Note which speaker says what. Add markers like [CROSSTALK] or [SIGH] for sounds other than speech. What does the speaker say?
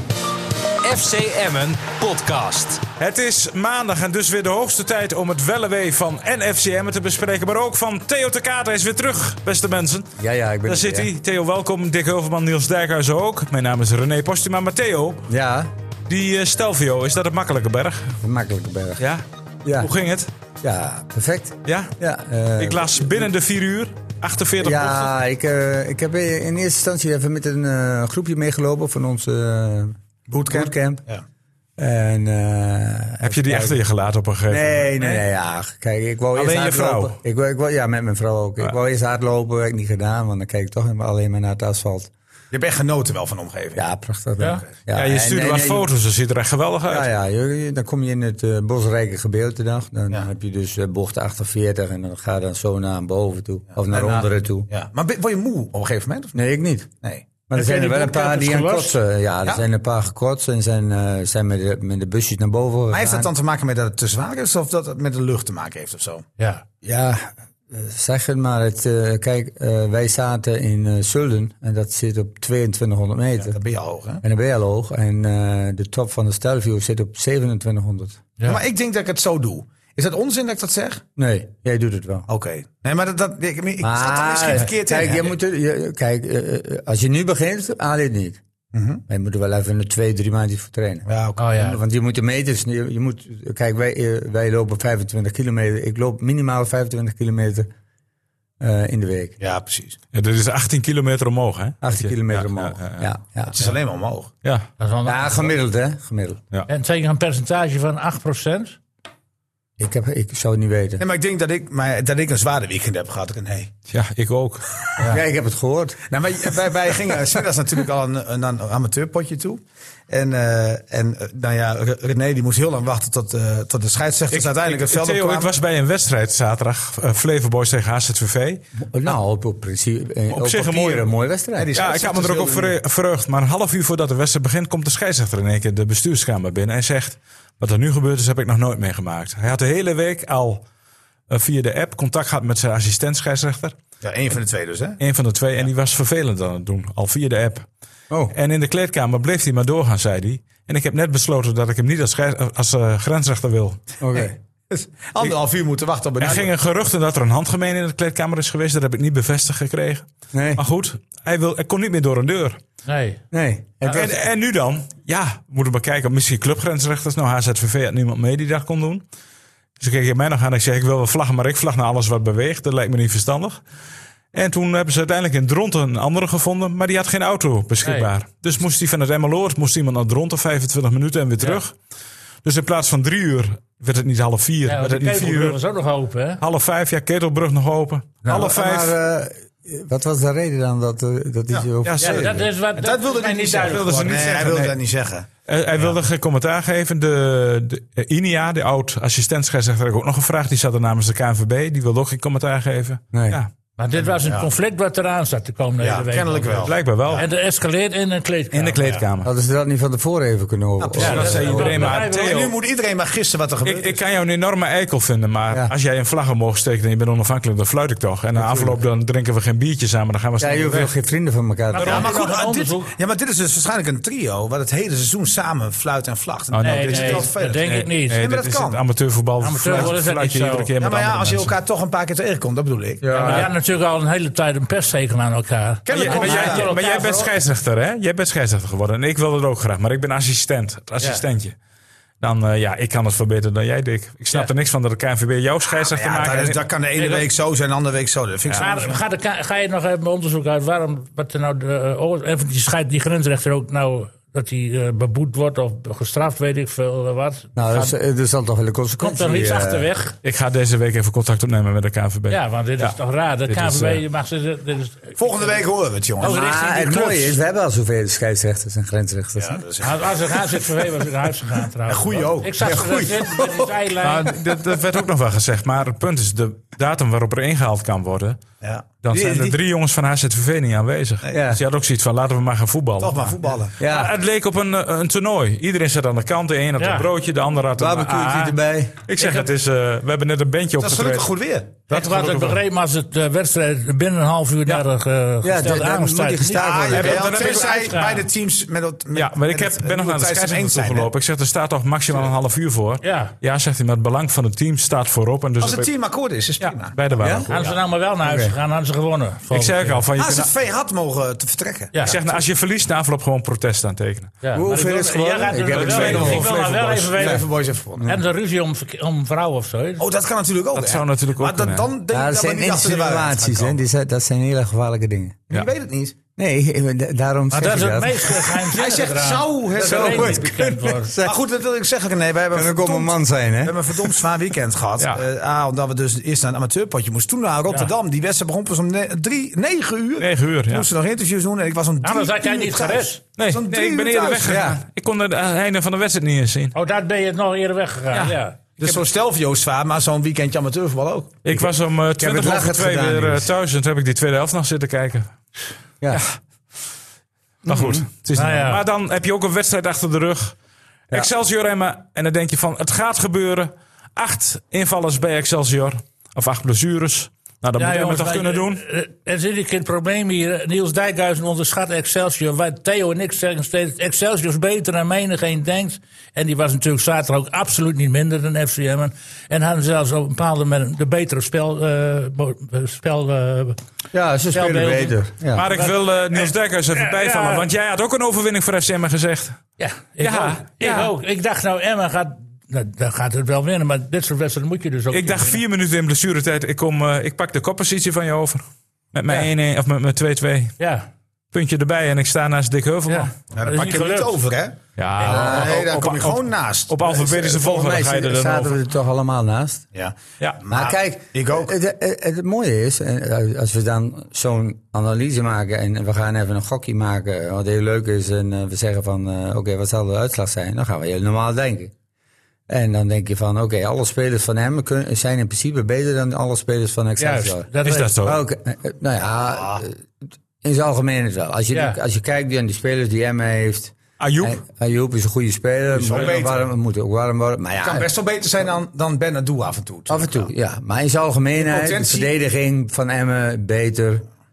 Speaker 1: FC Emmen podcast.
Speaker 2: Het is maandag en dus weer de hoogste tijd om het wellewee van NFCM te bespreken. Maar ook van Theo de Kater is weer terug, beste mensen.
Speaker 3: Ja, ja, ik ben
Speaker 2: Daar
Speaker 3: er
Speaker 2: zit
Speaker 3: weer.
Speaker 2: hij. Theo, welkom. Dick Hulverman, Niels Dijkhuizen ook. Mijn naam is René Postuma. Maar Theo,
Speaker 3: Ja,
Speaker 2: die eh, Stelvio, is dat een makkelijke berg?
Speaker 3: een makkelijke berg.
Speaker 2: Ja.
Speaker 3: Ja,
Speaker 2: Hoe ging het?
Speaker 3: ja perfect.
Speaker 2: Ja?
Speaker 3: Ja, eh,
Speaker 2: Ik las binnen de 4 uur 48 punten.
Speaker 3: ja ik, eh, ik heb in eerste instantie even met een eh, groepje meegelopen van onze eh, bootcamp.
Speaker 4: Ja.
Speaker 3: En, eh,
Speaker 2: Heb je die achter je gelaten op een gegeven moment?
Speaker 3: Nee, nee, nee. Ja, kijk, ik wou
Speaker 2: Alleen
Speaker 3: eerst
Speaker 2: je vrouw?
Speaker 3: hardlopen. Ik wou, ik wou, ja, met mijn vrouw ook.
Speaker 2: Ja.
Speaker 3: Ik wou eerst hardlopen, heb ik niet gedaan, want dan kijk ik toch alleen maar naar het asfalt.
Speaker 4: Je bent genoten wel van de omgeving.
Speaker 3: Ja, prachtig.
Speaker 5: Ja?
Speaker 3: dank je.
Speaker 2: Ja, je
Speaker 3: en-
Speaker 2: stuurde
Speaker 3: en-
Speaker 2: wat
Speaker 3: en-
Speaker 2: foto's, dat ziet er echt geweldig uit.
Speaker 3: Ja, ja je- je- dan kom je in het eh, bosrijke gedeelte dan. Dan
Speaker 4: Ja.
Speaker 3: heb je dus eh, bocht 48 en dan ga je dan zo naar boven toe. Of naar
Speaker 4: En, eh,
Speaker 3: onderen toe.
Speaker 4: Ja. Maar ben- word je moe op een gegeven moment? Of niet?
Speaker 3: Nee, ik niet.
Speaker 4: Nee.
Speaker 3: Maar er
Speaker 5: Heb jij
Speaker 3: zijn er
Speaker 5: die
Speaker 3: wel een paar die aan
Speaker 5: bootcampers
Speaker 3: kotsen. Ja, er
Speaker 4: Ja?
Speaker 3: zijn een paar gekotst en zijn, eh, zijn met, de, met de busjes naar boven gegaan.
Speaker 4: Maar heeft dat dan te maken met dat het te zwaar is of dat het met de lucht te maken heeft of zo?
Speaker 5: Ja.
Speaker 3: Ja, eh, zeg het maar. Het, eh, kijk, eh, wij zaten in eh Zulden en dat zit op 2200 meter.
Speaker 4: Dat ben je al hoog, hè?
Speaker 3: En dan ben je al hoog. En eh, de top van de Stelvio zit op 2700.
Speaker 5: Ja.
Speaker 4: Maar ik denk dat ik het zo doe. Is dat onzin dat ik dat zeg?
Speaker 3: Nee, jij doet het wel.
Speaker 4: Oké. Nee, maar dat, dat, ik, ik zat er misschien verkeerd in.
Speaker 3: kijk,
Speaker 4: hè?
Speaker 3: je moet, er- je, kijk eh, eh, als je nu begint, haal je het niet. Maar je moet er wel even een twee, drie maandjes voor trainen.
Speaker 4: Ja, oké.
Speaker 5: Oh ja.
Speaker 3: Want je moet de meters, je, je moet, kijk, wij, eh, wij lopen 25 kilometer. Ik loop minimaal 25 kilometer eh, in de week.
Speaker 4: ja, precies.
Speaker 2: Ja, dit is 18 kilometer omhoog, hè?
Speaker 3: 18 kilometer
Speaker 2: ja,
Speaker 3: omhoog.
Speaker 2: ja,
Speaker 3: Ja,
Speaker 2: ja.
Speaker 3: ja, ja,
Speaker 4: Het is alleen maar omhoog.
Speaker 2: Ja.
Speaker 5: Dat is wel een-
Speaker 3: gemiddeld hè, gemiddeld.
Speaker 5: En tegen een percentage van 8%.
Speaker 3: Ik, heb, ik zou het niet weten.
Speaker 4: Nee, maar ik denk dat ik, maar, dat ik een zware weekend heb gehad. Nee.
Speaker 2: ja, ik ook.
Speaker 3: Ja, ik heb het gehoord.
Speaker 4: Nou, wij, wij, wij gingen [LAUGHS] smiddags natuurlijk al een- een- naar een amateurpotje toe. En, eh, en eh, nou ja, Re- René die moest heel lang wachten tot, eh, tot de scheidsrechters uiteindelijk het veld
Speaker 2: Theo,
Speaker 4: opkwamen.
Speaker 2: ik was bij een wedstrijd zaterdag. eh, Flevoboys tegen HZVV.
Speaker 3: Nou, op, op principe, eh,
Speaker 2: Op
Speaker 3: op,
Speaker 2: zich een
Speaker 3: papier
Speaker 2: mooie-
Speaker 3: een mooie wedstrijd.
Speaker 4: die
Speaker 2: Ja, ik had me er ook op verre- verheugd. Maar een half uur voordat de wedstrijd begint, komt de scheidsrechter in één keer de bestuurskamer binnen en zegt: Wat er nu gebeurd is, heb ik nog nooit meegemaakt. Hij had de hele week al eh, via de app contact gehad met zijn assistent scheidsrechter.
Speaker 4: Ja, één van de twee dus, hè?
Speaker 2: Een van de twee. En die was vervelend aan het doen, al via de app.
Speaker 3: Oh.
Speaker 2: En in de kleedkamer bleef hij maar doorgaan, zei hij. En ik heb net besloten dat ik hem niet als, scheids- als eh, grensrechter wil.
Speaker 3: Oké.
Speaker 4: Dus [LAUGHS] anderhalf uur moeten wachten op een
Speaker 2: Er gingen geruchten dat er een handgemeen in de kleedkamer is geweest. Dat heb ik niet bevestigd gekregen.
Speaker 3: Nee.
Speaker 2: Maar goed, hij, wil, hij kon niet meer door een deur.
Speaker 5: Nee.
Speaker 3: Nee. Het was-
Speaker 2: En, en nu dan? Ja, moeten we maar kijken. Misschien clubgrensrechters. Nou, HZVV had niemand mee die dat kon doen. Dus ik keek je mij nog aan. Ik zeg, ik wil wel vlaggen, maar ik vlag naar alles wat beweegt. Dat lijkt me niet verstandig. En toen hebben ze uiteindelijk in Dronten een andere gevonden. Maar die had geen auto beschikbaar. Dus moest die van het Emmeloord, moest iemand naar Dronten, 25 minuten en weer terug. Dus in plaats van drie uur werd het niet half vier,
Speaker 5: Ja, want
Speaker 2: werd
Speaker 5: de
Speaker 2: het niet vier
Speaker 5: ketelbrug
Speaker 2: uur.
Speaker 5: was ook nog open, hè?
Speaker 2: Half vijf, ja, Ketelbrug nog open. half
Speaker 3: Maar,
Speaker 2: vijf.
Speaker 3: eh, wat was de reden dan dat, eh, dat hij zo...
Speaker 2: ja,
Speaker 5: Ja,
Speaker 2: zeker.
Speaker 5: dat, is wat, dat,
Speaker 4: Dat wilde
Speaker 5: is mij
Speaker 4: hij niet zeggen.
Speaker 5: duidelijk
Speaker 2: Wilde ze
Speaker 4: Nee,
Speaker 2: niet
Speaker 4: hij
Speaker 2: zeggen,
Speaker 4: wilde
Speaker 2: nee.
Speaker 4: dat niet zeggen.
Speaker 2: Eh, hij wilde geen commentaar geven. De, de eh, Inia, de oud assistent scheidsrechter, heb ik ook nog gevraagd. Die zat er namens de KNVB. Die wilde ook geen commentaar geven.
Speaker 3: Nee.
Speaker 2: Ja,
Speaker 5: Maar dit was een conflict wat eraan zat te komen de
Speaker 4: Ja,
Speaker 5: hele week.
Speaker 4: kennelijk wel.
Speaker 2: blijkbaar wel.
Speaker 5: En dat escaleert in een kleedkamer.
Speaker 2: In de kleedkamer.
Speaker 3: Hadden ze dat niet van tevoren even kunnen over?
Speaker 4: precies. Ja,
Speaker 2: dat zei iedereen maar.
Speaker 5: Ja,
Speaker 4: En nu
Speaker 2: Theo,
Speaker 4: moet iedereen maar gissen wat er
Speaker 2: ik,
Speaker 4: gebeurt.
Speaker 2: ik kan jou een enorme eikel vinden. Maar
Speaker 3: Ja.
Speaker 2: als jij een vlag omhoog steekt en je bent onafhankelijk, dan fluit ik toch. En na afloop dan drinken we geen biertje samen. Dan gaan we
Speaker 3: ja, je
Speaker 2: snel
Speaker 3: hoeft nog
Speaker 2: weg.
Speaker 3: geen vrienden van elkaar te
Speaker 4: ja,
Speaker 3: hebben.
Speaker 4: maar
Speaker 5: Nog
Speaker 4: goed,
Speaker 5: een
Speaker 4: maar dit,
Speaker 5: onderzoek.
Speaker 4: ja, maar dit is dus waarschijnlijk een trio... wat het hele seizoen samen fluit en vlacht.
Speaker 2: Oh,
Speaker 5: Nee,
Speaker 2: dit is
Speaker 5: nee,
Speaker 4: wel
Speaker 5: dat
Speaker 4: vervelend.
Speaker 5: denk ik niet.
Speaker 2: Nee,
Speaker 4: maar
Speaker 2: dit
Speaker 4: dat
Speaker 2: is
Speaker 4: kan.
Speaker 2: het amateurvoetbal.
Speaker 5: Amateurvoetbal
Speaker 2: Fluit-
Speaker 5: is dat
Speaker 2: fluit je
Speaker 5: niet zo.
Speaker 2: iedere keer
Speaker 4: Ja,
Speaker 2: met
Speaker 4: maar ja,
Speaker 2: andere
Speaker 4: als je
Speaker 2: mensen.
Speaker 4: elkaar toch een paar keer tegenkomt, dat bedoel
Speaker 5: maar
Speaker 4: ik.
Speaker 5: die hadden natuurlijk al een hele tijd een pestzeken aan elkaar.
Speaker 4: Kennelijk
Speaker 5: En die
Speaker 2: Maar
Speaker 4: wel, ja.
Speaker 2: jij,
Speaker 5: zaten
Speaker 2: maar
Speaker 5: elkaar
Speaker 2: jij bent
Speaker 5: voor-
Speaker 2: scheidsrechter, hè? Jij bent scheidsrechter geworden. En ik wil het ook graag, maar ik ben assistent. Het assistentje. Dan, eh, ja, ik kan het verbeteren dan jij, Dick. Ik snap
Speaker 5: Ja.
Speaker 2: er niks van dat de KNVB jouw scheidsrechter
Speaker 4: Ja,
Speaker 2: maakt.
Speaker 4: dat, is- dat kan de ene
Speaker 5: Nee, dat-
Speaker 4: week zo zijn, de andere week zo. Dat vind ik zo
Speaker 5: Maar ga, de, ka- ga je nog even onderzoek uit waarom, wat er nou de, eh, oor- even die scheidt die grensrechter ook nou, dat hij eh, beboet wordt of gestraft, weet ik veel eh, wat.
Speaker 3: Nou, dat
Speaker 5: Gaat-
Speaker 3: is- eh, er zal toch wel een
Speaker 5: komt
Speaker 3: consequentie...
Speaker 5: er iets
Speaker 3: eh,
Speaker 5: achterweg?
Speaker 2: Ik ga deze week even contact opnemen met de KNVB.
Speaker 5: Ja, want dit is
Speaker 2: Ja.
Speaker 5: toch raar. De
Speaker 2: Dit is,
Speaker 5: KVB
Speaker 2: eh,
Speaker 5: je mag ze. Dit is,
Speaker 4: Volgende week horen we het, jongens.
Speaker 5: Oh, richting
Speaker 3: Maar
Speaker 5: die
Speaker 3: Ah, het
Speaker 5: clubs.
Speaker 3: mooie is, we hebben al zoveel scheidsrechters en grensrechters. hè?
Speaker 4: dat is echt-
Speaker 5: als als het HZVV was in huis gegaan trouwens.
Speaker 4: En goeie ook.
Speaker 5: Ik zag
Speaker 4: Ja,
Speaker 5: ze dat
Speaker 4: goeie.
Speaker 5: zitten, dit is [LAUGHS]
Speaker 2: Maar
Speaker 5: zijlijn.
Speaker 2: dat, dat werd ook nog wel gezegd. Maar het punt is, de datum waarop er ingehaald kan worden...
Speaker 4: ja.
Speaker 2: dan
Speaker 4: Die-
Speaker 2: zijn er
Speaker 4: die-
Speaker 2: drie jongens van HZVV niet aanwezig.
Speaker 3: Ja.
Speaker 2: Dus je had ook zoiets van, laten we maar gaan voetballen.
Speaker 4: Toch maar voetballen.
Speaker 3: Ja,
Speaker 2: Maar het leek op een, eh, een toernooi. Iedereen zat aan de kant. De een had
Speaker 5: Ja.
Speaker 2: een broodje, de ander had een
Speaker 3: barbecue
Speaker 2: AA.
Speaker 3: erbij.
Speaker 2: Ik zeg, het is, eh, we hebben net een bandje
Speaker 4: Dat is gelukkig
Speaker 2: opgetreden.
Speaker 4: goed weer.
Speaker 5: Dat
Speaker 2: gelukkig
Speaker 5: wat ik
Speaker 2: wel.
Speaker 5: begreep was het eh, wedstrijd binnen een half uur daar eh
Speaker 3: dat-
Speaker 5: gesteld
Speaker 3: dat moet die
Speaker 5: aangestijd.
Speaker 3: gestaakt
Speaker 4: Ja,
Speaker 3: worden.
Speaker 4: ja,
Speaker 2: hebben-
Speaker 4: wel,
Speaker 2: dat hebben we
Speaker 4: tenzij
Speaker 5: uitgegaan.
Speaker 4: beide teams met dat. met-
Speaker 2: Ja, maar ik
Speaker 4: met
Speaker 2: heb,
Speaker 4: het-
Speaker 2: ben nog
Speaker 4: nieuwe
Speaker 2: naar de
Speaker 4: tijdstip eens
Speaker 2: scheidsrechter
Speaker 4: zijn, hè.
Speaker 2: gelopen. Ik zeg, er staat toch maximaal een half uur voor?
Speaker 5: Ja.
Speaker 2: Ja, zegt hij, maar het belang van het team staat voorop. En dus
Speaker 4: Als
Speaker 2: dat
Speaker 4: het
Speaker 2: ik-
Speaker 4: team akkoord is, is
Speaker 2: Ja,
Speaker 4: prima.
Speaker 2: beide waren goed.
Speaker 5: Hadden ze nou maar wel naar huis gegaan, hadden ze gewonnen.
Speaker 2: Ik
Speaker 5: volgende
Speaker 2: zeg ook
Speaker 5: keer.
Speaker 2: al, van, je kunt-
Speaker 4: HZV had mogen eh, te vertrekken.
Speaker 5: Ja.
Speaker 2: ik zeg, nou, als je verliest, na afloop gewoon protest aantekenen.
Speaker 5: Ja, maar
Speaker 3: hoeveel
Speaker 5: ik wil-
Speaker 3: is het geworden?
Speaker 5: jij gaat
Speaker 3: Ik
Speaker 5: er
Speaker 3: heb
Speaker 5: wel
Speaker 3: het
Speaker 5: even-
Speaker 3: tweede
Speaker 5: Ik wil
Speaker 2: over
Speaker 5: nou wel even
Speaker 2: Flevoland.
Speaker 4: Ja.
Speaker 5: weten.
Speaker 4: Even boys even gewonnen.
Speaker 5: En de ruzie om, om vrouwen of zo. hè?
Speaker 4: Oh, dat kan natuurlijk ook.
Speaker 2: Dat
Speaker 4: hè?
Speaker 2: zou natuurlijk ook
Speaker 4: Maar dat,
Speaker 2: kunnen.
Speaker 4: dan denk
Speaker 3: Ja,
Speaker 4: ik
Speaker 3: dat
Speaker 4: dat we
Speaker 3: zijn
Speaker 4: niet achter de waarheid gaan
Speaker 3: insinuaties, hè.
Speaker 4: komen.
Speaker 3: Die zijn- Dat zijn hele gevaarlijke dingen.
Speaker 4: Je weet het niet.
Speaker 3: Nee, ik- da- daarom
Speaker 5: Maar
Speaker 3: zeg
Speaker 5: dat is
Speaker 3: ik
Speaker 5: het
Speaker 3: dat.
Speaker 4: [LAUGHS]
Speaker 5: meest geheimzinnige
Speaker 4: Hij zegt,
Speaker 5: eraan.
Speaker 4: zou het
Speaker 5: Dat
Speaker 4: zo
Speaker 5: weet niet
Speaker 4: ooit
Speaker 5: bekend worden.
Speaker 4: Maar goed, dat wil ik zeggen. Nee, we hebben
Speaker 3: Kan ook
Speaker 4: verdomd-
Speaker 3: om een man zijn, hè?
Speaker 4: We hebben een verdomd
Speaker 3: [LAUGHS]
Speaker 4: zwaar weekend gehad.
Speaker 2: Ja.
Speaker 4: Eh, A, omdat we dus eerst naar een amateurpotje moesten. Toen naar Rotterdam. Die wedstrijd begon pas om ne- drie, negen uur. Toen
Speaker 2: Negen uur, ja.
Speaker 4: moesten we nog interviews doen. En ik was om drie
Speaker 5: Anders had jij
Speaker 4: uur
Speaker 5: niet
Speaker 4: thuis.
Speaker 5: gered.
Speaker 2: Nee,
Speaker 4: Zo'n
Speaker 2: nee,
Speaker 4: drie
Speaker 2: ik ben
Speaker 4: uur
Speaker 2: eerder
Speaker 4: thuis,
Speaker 2: weggegaan. Ik kon het eh, einde van de wedstrijd niet eens zien.
Speaker 5: Oh, daar ben je nog eerder weggegaan.
Speaker 2: Ja.
Speaker 5: Ja.
Speaker 4: Dus zo'n stelvio is zwaar, maar zo'n weekendje amateurvoetbal ook.
Speaker 2: Ik was om eh, 20
Speaker 3: het
Speaker 2: over
Speaker 3: lachend
Speaker 2: twee
Speaker 3: gedaan,
Speaker 2: weer eh,
Speaker 3: Niels.
Speaker 2: thuis en toen heb ik die tweede helft nog zitten kijken.
Speaker 3: Ja.
Speaker 2: Maar goed, het is
Speaker 5: Nou
Speaker 2: niet-
Speaker 5: ja.
Speaker 2: Maar dan heb je ook een wedstrijd achter de rug. Excelsior Emma. En dan denk je van, het gaat gebeuren. Acht invallers bij Excelsior. Of acht blessures. Nou, dat
Speaker 5: Ja,
Speaker 2: moet Emma
Speaker 5: jongens,
Speaker 2: toch
Speaker 5: wij-
Speaker 2: kunnen doen.
Speaker 5: eh, eh, Er zit een keer een probleem hier. Niels Dijkhuizen onderschat Excelsior. Wij, Theo en ik zeggen steeds: Excelsior is beter dan menig een denkt. En die was natuurlijk zaterdag ook absoluut niet minder dan FCM. En, en hadden zelfs op een bepaalde manier de betere spel. eh, bo- eh, spel eh,
Speaker 3: Ja, ze spelen
Speaker 5: Zelfbeelden.
Speaker 3: beter. Ja.
Speaker 2: Maar ik wil eh, Niels Dijkhuis even
Speaker 5: Ja,
Speaker 2: bijvallen.
Speaker 5: ja.
Speaker 2: Want jij had ook een overwinning voor FC Emmen gezegd.
Speaker 5: ja, ik,
Speaker 2: Ja,
Speaker 5: ook,
Speaker 2: ja.
Speaker 5: ik ook. Ik dacht nou, Emma gaat. Nou, dan gaat het wel winnen, maar dit soort wedstrijden moet je dus ook.
Speaker 2: Ik dacht
Speaker 5: winnen.
Speaker 2: vier minuten in blessuretijd. Ik, kom, eh, ik pak de koppositie van je over. Met mijn 1-1 of met mijn 2-2.
Speaker 5: Ja.
Speaker 2: Puntje erbij en ik sta naast Dick Heuvelman.
Speaker 5: ja.
Speaker 4: Nou,
Speaker 5: Dat
Speaker 4: dan
Speaker 5: is
Speaker 4: pak
Speaker 5: niet
Speaker 4: je hem niet
Speaker 5: gelukt.
Speaker 4: over, hè?
Speaker 2: Ja,
Speaker 4: Nee, daar
Speaker 2: Ah, op-
Speaker 4: kom
Speaker 2: op-
Speaker 4: je gewoon naast.
Speaker 2: Op alfabetische
Speaker 3: Volgens
Speaker 2: volgorde
Speaker 3: mij
Speaker 2: ga je er dan
Speaker 3: zaten
Speaker 2: over.
Speaker 3: we er toch allemaal naast.
Speaker 4: Ja.
Speaker 2: Ja.
Speaker 3: Maar
Speaker 4: Ah,
Speaker 3: kijk, eh,
Speaker 4: ik ook.
Speaker 3: Het, het- het- het mooie is, en als we dan zo'n analyse maken en we gaan even een gokje maken, wat heel leuk is, en eh, we zeggen van eh, oké, wat zal de uitslag zijn? Dan gaan we heel normaal denken. En dan denk je van oké, alle spelers van hem kun- zijn in principe beter dan alle spelers van Excelsior.
Speaker 5: Juist. Dat
Speaker 2: Is dat zo?
Speaker 3: Oké, eh, nou ja,
Speaker 4: Ah.
Speaker 3: eh, in zijn algemeenheid wel. Als je,
Speaker 5: Ja.
Speaker 3: als je kijkt naar die spelers die Emma heeft.
Speaker 2: Ayoub.
Speaker 3: en- Ayoub is een goede speler.
Speaker 4: wel
Speaker 3: moet-
Speaker 4: beter.
Speaker 3: warm- Moet ook warm worden. Maar ja,
Speaker 4: Kan best wel beter zijn dan, dan Ben Adoe af en toe.
Speaker 3: Ah, Af en toe, ja. Maar in zijn algemeenheid,
Speaker 4: De
Speaker 3: de,
Speaker 4: potentie-
Speaker 3: verdediging van Emmen beter.